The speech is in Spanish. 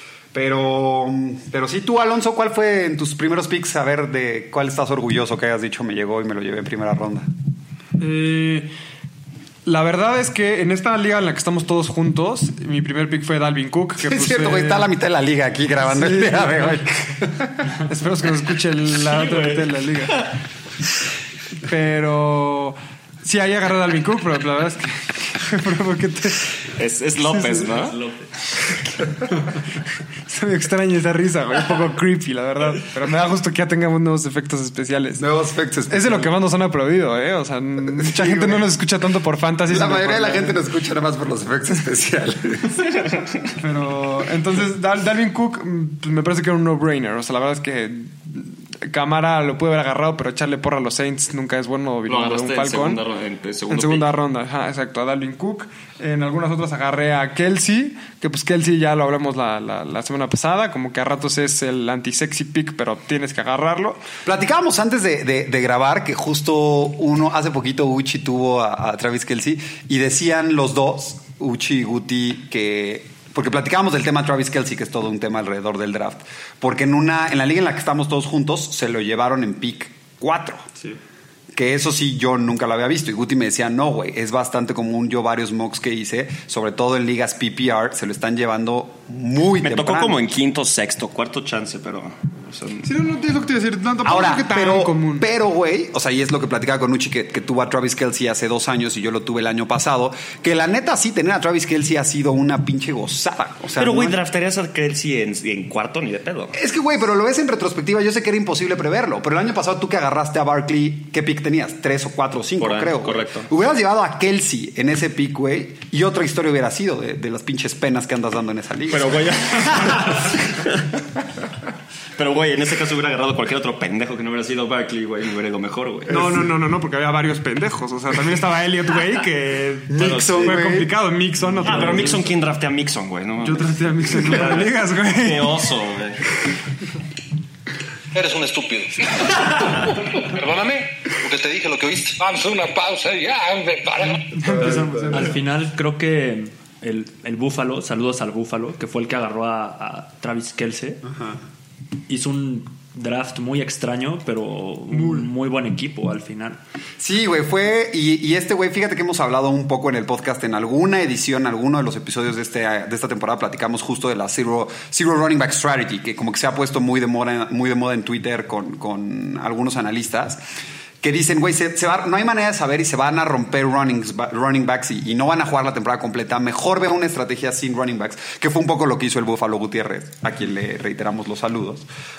Pero, pero sí, tú, Alonso, ¿cuál fue en tus primeros picks? A ver, de cuál estás orgulloso que hayas dicho me llegó y me lo llevé en primera ronda. Eh, la verdad es que en esta liga en la que estamos todos juntos, mi primer pick fue Dalvin Cook. Que pues, Sí, eh, es cierto, güey, puse- está a la mitad de la liga aquí grabando Sí, el día de güey. hoy. Esperemos que nos escuche la otra güey. mitad de la liga. Pero sí, ahí agarré a Dalvin Cook, pero la verdad es que. pero ¿por qué te- Es, es López, Es ¿no? López. Se me extraña esa risa, güey. Un poco creepy, la verdad. Pero me da gusto que ya tengamos nuevos efectos especiales. Nuevos efectos. Es de lo que más nos han aplaudido, ¿eh? O sea, mucha gente no nos escucha tanto por fantasy. La sino mayoría de por- la gente nos escucha nada más por los efectos especiales. Pero entonces Dal- Dalvin Cook mm, pues, me parece que era un no-brainer. O sea, la verdad es que mm, Camara lo pude haber agarrado, pero echarle porra a los Saints nunca es bueno. Lo viniendo de un agarraste en Falcón. segunda, ro- en, en segundo en segunda pick. ronda, ajá, exacto, a Dalvin Cook. En algunas otras agarré a Kelsey, que pues Kelsey ya lo hablamos la, la- la semana pasada, como que a ratos es el anti-sexy pick, pero tienes que agarrarlo. Platicábamos antes de, de- de grabar que justo uno, hace poquito Uchi tuvo a, a Travis Kelsey y decían los dos, Uchi y Guti, que... Porque platicábamos del tema Travis Kelsey, que es todo un tema alrededor del draft. Porque en, una, en la liga en la que estamos todos juntos, se lo llevaron en pick 4. Sí. Que eso sí, yo nunca lo había visto. Y Guti me decía, no, güey, es bastante común. Yo varios mocks que hice, sobre todo en ligas PPR, se lo están llevando muy Me tocó temprano. como en quinto, sexto, cuarto chance, pero. o sea, Sí, no, no, es lo que te iba a decir, no, tampoco Ahora, creo que tan pero, común. pero, güey, o sea, y es lo que platicaba con Uchi, que, que tuvo a Travis Kelsey hace dos años y yo lo tuve el año pasado, que la neta sí, tener a Travis Kelsey ha sido una pinche gozada. O sea, no pero, güey, es- draftarías a Kelsey en, en cuarto ni de pedo. es que, güey, pero lo ves en retrospectiva, yo sé que era imposible preverlo, pero el año pasado tú que agarraste a Barkley, ¿qué pick tenías? Tres o cuatro o cinco, Por ahí, creo. güey. correcto. Hubieras llevado a Kelsey en ese pick, güey, y otra historia hubiera sido de, de las pinches penas que andas dando en esa liga. Pero, güey. pero, güey, en este caso hubiera agarrado cualquier otro pendejo que no hubiera sido Barkley, güey, me hubiera ido mejor, güey. No, no, no, no, no, porque había varios pendejos. O sea, también estaba Elliot, güey, que Mixon, fue güey. complicado. Mixon, no Ah, pero Mixon, ¿quién draftea a Mixon, güey? No, Yo traté a Mixon en las ligas, Qué güey. oso, güey. Eres un estúpido. Perdóname, porque te dije lo que oíste. Vamos a una pausa ya, hombre, para. Empezamos, Al final creo que el, el Búfalo, saludos al Búfalo, que fue el que agarró a, a Travis Kelce, hizo un draft muy extraño, pero un muy buen equipo al final. Sí, güey, fue. Y, y este güey, fíjate que hemos hablado un poco en el podcast, en alguna edición, alguno de los episodios de, este, de esta temporada, platicamos justo de la Zero, Zero Running Back Strategy, que como que se ha puesto muy de moda, muy de moda en Twitter con, con algunos analistas. Que dicen, güey, se- se va- no hay manera de saber y se van a romper runnings ba- running backs y, y no van a jugar la temporada completa. Mejor veo una estrategia sin running backs, que fue un poco lo que hizo el Buffalo Gutiérrez, a quien le reiteramos los saludos.